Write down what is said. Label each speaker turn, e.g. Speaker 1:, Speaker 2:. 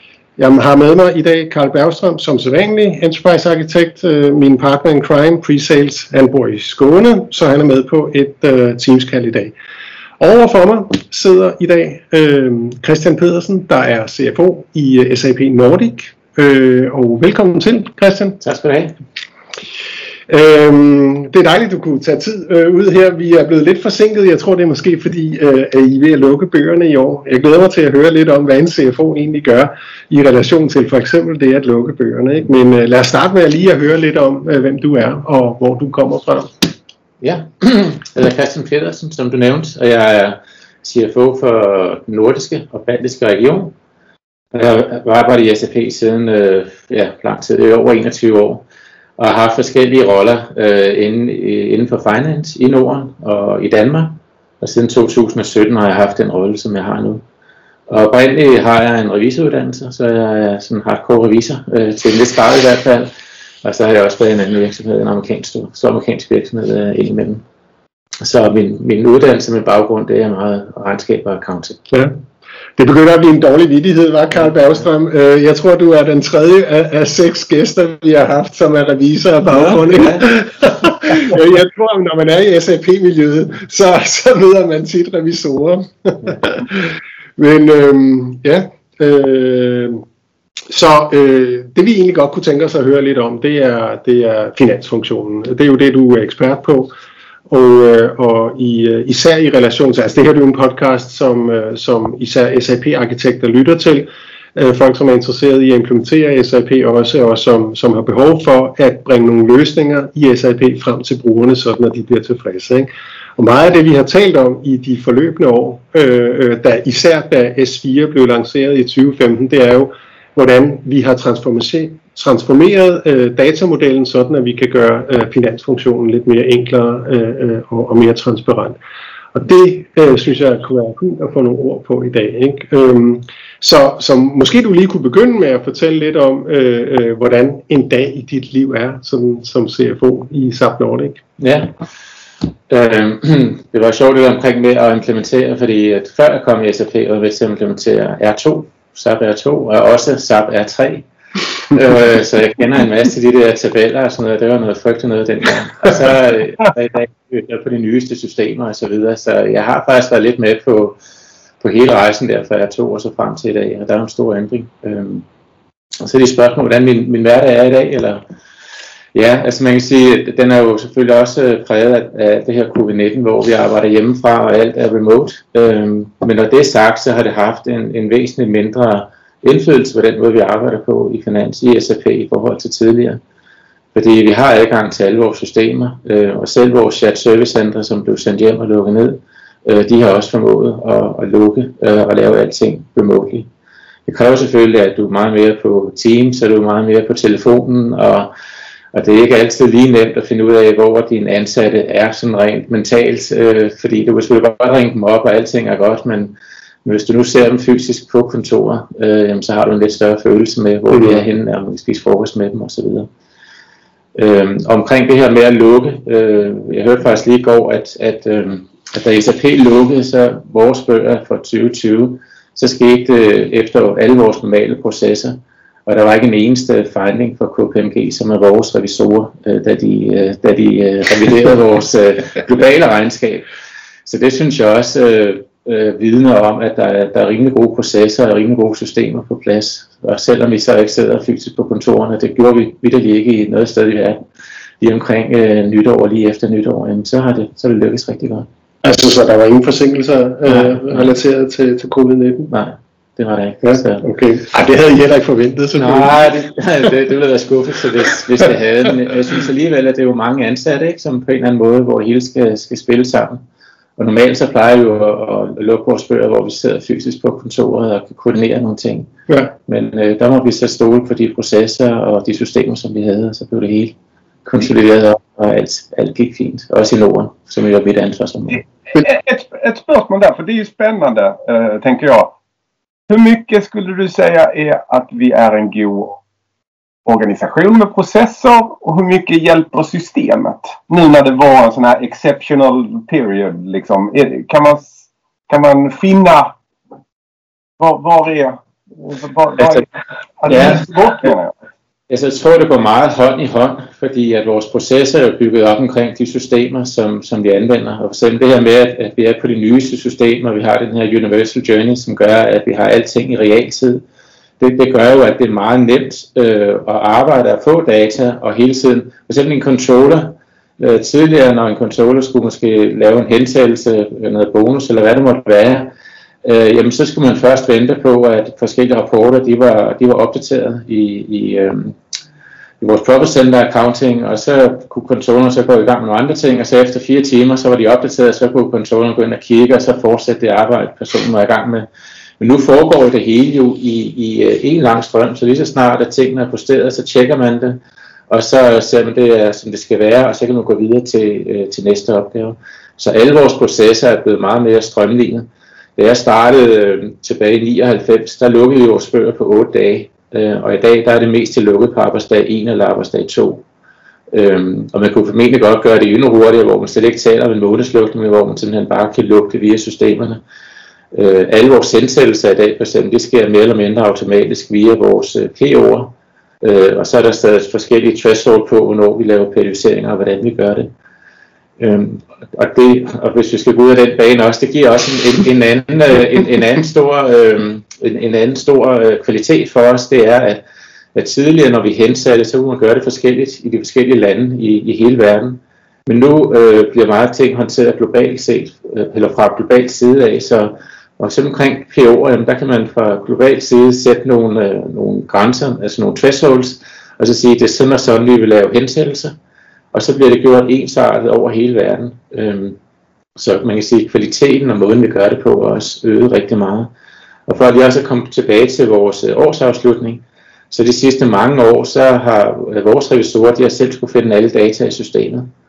Speaker 1: Jeg har med mig i dag Karl Bergstrøm som sædvanlig Enterprise Arkitekt, øh, min partner in crime, Presales, han bor i Skåne, så han er med på et øh, uh, Teams-kald i dag. Overfor mig sidder i dag øh, Christian Pedersen, der er CFO i uh, SAP Nordic. Øh, og velkommen til, Christian.
Speaker 2: Tak skal du have.
Speaker 1: Øhm, det er dejligt, du kunne tage tid øh, ud her. Vi er blevet lidt forsinket. Jeg tror, det er måske fordi, øh, at I er ved at lukke bøgerne i år. Jeg glæder mig til at høre lidt om, hvad en CFO egentlig gør i relation til for eksempel det at lukke bøgerne. Ikke? Men øh, lad os starte med lige at høre lidt om, øh, hvem du er og hvor du kommer fra.
Speaker 2: Ja, jeg hedder Christian Pedersen, som du nævnte, og jeg er CFO for den nordiske og baltiske region. Jeg har arbejdet i SAP siden øh, ja, lang tid, det er over 21 år og har haft forskellige roller øh, inden, inden for finance i Norden og i Danmark. Og siden 2017 har jeg haft den rolle, som jeg har nu. Og oprindeligt har jeg en revisoruddannelse, så jeg er sådan hardcore revisor, øh, til en vis grad i hvert fald. Og så har jeg også været i en anden virksomhed, en amerikansk, så amerikansk virksomhed øh, indimellem. Så min, min uddannelse med baggrund, det er meget regnskab og accounting.
Speaker 1: Ja. Det begynder at blive en dårlig vidighed, var Karl Bergstrøm. Øh, jeg tror, du er den tredje af, af seks gæster, vi har haft, som er revisor af baggrund. Ja, ja. jeg tror, når man er i SAP-miljøet, så, så møder man tit revisorer. Men øhm, ja, øh, så øh, det vi egentlig godt kunne tænke os at høre lidt om, det er, det er finansfunktionen. Det er jo det, du er ekspert på. Og, øh, og i, øh, især i relation til, altså det her er jo en podcast, som, øh, som især SAP-arkitekter lytter til, øh, folk som er interesseret i at implementere SAP også, og som, som har behov for at bringe nogle løsninger i SAP frem til brugerne, sådan at de bliver tilfredse. Ikke? Og meget af det, vi har talt om i de forløbende år, øh, øh da, især da S4 blev lanceret i 2015, det er jo, hvordan vi har transformeret øh, datamodellen sådan, at vi kan gøre øh, finansfunktionen lidt mere enklere øh, øh, og, og mere transparent. Og det øh, synes jeg kunne være fint at få nogle ord på i dag. Ikke? Øhm, så, så måske du lige kunne begynde med at fortælle lidt om, øh, øh, hvordan en dag i dit liv er som, som CFO i SAP Nordic.
Speaker 2: Ja, øh, det var sjovt det omkring med at implementere, fordi at før jeg kom i SAP, var jeg med til at implementere R2, SAP R2 og også SAP R3. øh, så jeg kender en masse af de der tabeller og sådan noget. Det var noget frygteligt noget dengang. Og så øh, i dag jeg på de nyeste systemer og så videre. Så jeg har faktisk været lidt med på, på hele rejsen der fra R2 og så frem til i dag. Og der er en stor ændring. Øhm, og så er det spørgsmål, hvordan min, min hverdag er i dag, eller Ja, altså man kan sige, at den er jo selvfølgelig også øh, præget af, af det her covid-19, hvor vi arbejder hjemmefra, og alt er remote. Øhm, men når det er sagt, så har det haft en, en væsentligt mindre indflydelse på den måde, vi arbejder på i finans i SAP i forhold til tidligere. Fordi vi har adgang til alle vores systemer, øh, og selv vores chat service center, som blev sendt hjem og lukket ned, øh, de har også formået at, at lukke øh, og lave alting remotely. Det kræver selvfølgelig, at du er meget mere på Teams, så du er meget mere på telefonen, og og det er ikke altid lige nemt at finde ud af, hvor din ansatte er sådan rent mentalt, øh, fordi du kan selvfølgelig godt ringe dem op, og alting er godt, men hvis du nu ser dem fysisk på kontoret, øh, så har du en lidt større følelse med, hvor de er henne, og vi spiser frokost med dem osv. Øh, omkring det her med at lukke, øh, jeg hørte faktisk lige i går, at, at, øh, at da SAP lukkede så vores bøger for 2020, så skete det efter alle vores normale processer, og der var ikke en eneste fejling for KPMG, som er vores revisorer, øh, da de, øh, da de øh, reviderede vores globale regnskab. Så det synes jeg også øh, vidner om, at der er, der er rimelig gode processer og rimelig gode systemer på plads. Og selvom vi så ikke sidder fysisk på kontorerne, det gjorde vi vidderligt ikke i noget sted i verden, lige omkring øh, nytår lige efter nytår, jamen, så har det, så har det lykkes rigtig godt.
Speaker 1: Altså, så der var ingen forsinkelser øh, relateret til, til covid-19?
Speaker 2: Nej det var det ikke.
Speaker 1: Ja, så. okay. Ej, det havde I heller ikke forventet,
Speaker 2: selvfølgelig. Nej, det, det, det ville være skuffet, hvis, hvis det havde. Men jeg synes alligevel, at det er jo mange ansatte, ikke, som på en eller anden måde, hvor hele skal, skal spille sammen. Og normalt så plejer vi jo at, at lukke vores bøger, hvor vi sidder fysisk på kontoret og kan koordinere nogle ting. Ja. Men øh, der må vi så stole på de processer og de systemer, som vi havde, og så blev det hele konsolideret op, og alt, alt gik fint. Også i Norden, som jo er mit ansvarsområde.
Speaker 3: Et, et, et spørgsmål der, for det er spændende, øh, tænker jeg. Hur mycket skulle du säga är att vi är en god organisation med processer och hur mycket hjälper systemet? Nu när det var en sån här exceptional period liksom. Kan man, kan man finna var, var är... Var, var ja, det godt, mener jeg?
Speaker 2: Altså, jeg tror, det går meget hånd i hånd, fordi at vores processer er bygget op omkring de systemer, som, som vi anvender. Og for det her med, at, at vi er på de nyeste systemer, vi har den her Universal Journey, som gør, at vi har alting i realtid. Det, det gør jo, at det er meget nemt øh, at arbejde og få data, og hele tiden, for eksempel en controller, øh, tidligere når en controller skulle måske lave en hentagelse, noget bonus eller hvad det måtte være, øh, jamen så skulle man først vente på, at forskellige rapporter de var, de var opdateret i, i, øh, i vores Profit Center Accounting, og så kunne controlleren så gå i gang med nogle andre ting, og så efter fire timer, så var de opdateret, og så kunne controlleren gå ind og kigge, og så fortsætte det arbejde, personen var i gang med. Men nu foregår det hele jo i, i øh, en lang strøm, så lige så snart at tingene er posteret, så tjekker man det, og så ser man det er, som det skal være, og så kan man gå videre til, øh, til næste opgave. Så alle vores processer er blevet meget mere strømlignet. Da jeg startede øh, tilbage i 99, der lukkede vi vores bøger på 8 dage, øh, og i dag der er det mest til lukket på arbejdsdag 1 eller arbejdsdag 2. Øhm, og man kunne formentlig godt gøre det endnu hurtigere, hvor man slet ikke taler om en månedslukning, men hvor man simpelthen bare kan lukke det via systemerne. Øh, alle vores indsættelser i dag, for eksempel, det sker mere eller mindre automatisk via vores øh, PO'er, øh, og så er der stadig forskellige threshold på, hvornår vi laver periodiseringer og hvordan vi gør det. Øhm, og, det, og hvis vi skal gå ud af den bane også, det giver også en, en, en, anden, øh, en, en anden stor, øh, en, en anden stor øh, kvalitet for os, det er, at, at tidligere, når vi hensatte, så kunne man gøre det forskelligt i de forskellige lande i, i hele verden. Men nu øh, bliver meget ting håndteret globalt set, øh, eller fra global side af, så og så omkring PO'er, der kan man fra global side sætte nogle, øh, nogle grænser, altså nogle thresholds, og så sige, det er sådan og sådan, vi vil lave hensættelser og så bliver det gjort ensartet over hele verden. Øhm, så man kan sige, at kvaliteten og måden, vi gør det på, er også øget rigtig meget. Og for at vi også er kommet tilbage til vores øh, årsafslutning, så de sidste mange år, så har øh, vores revisorer, de har selv skulle finde alle data i systemet.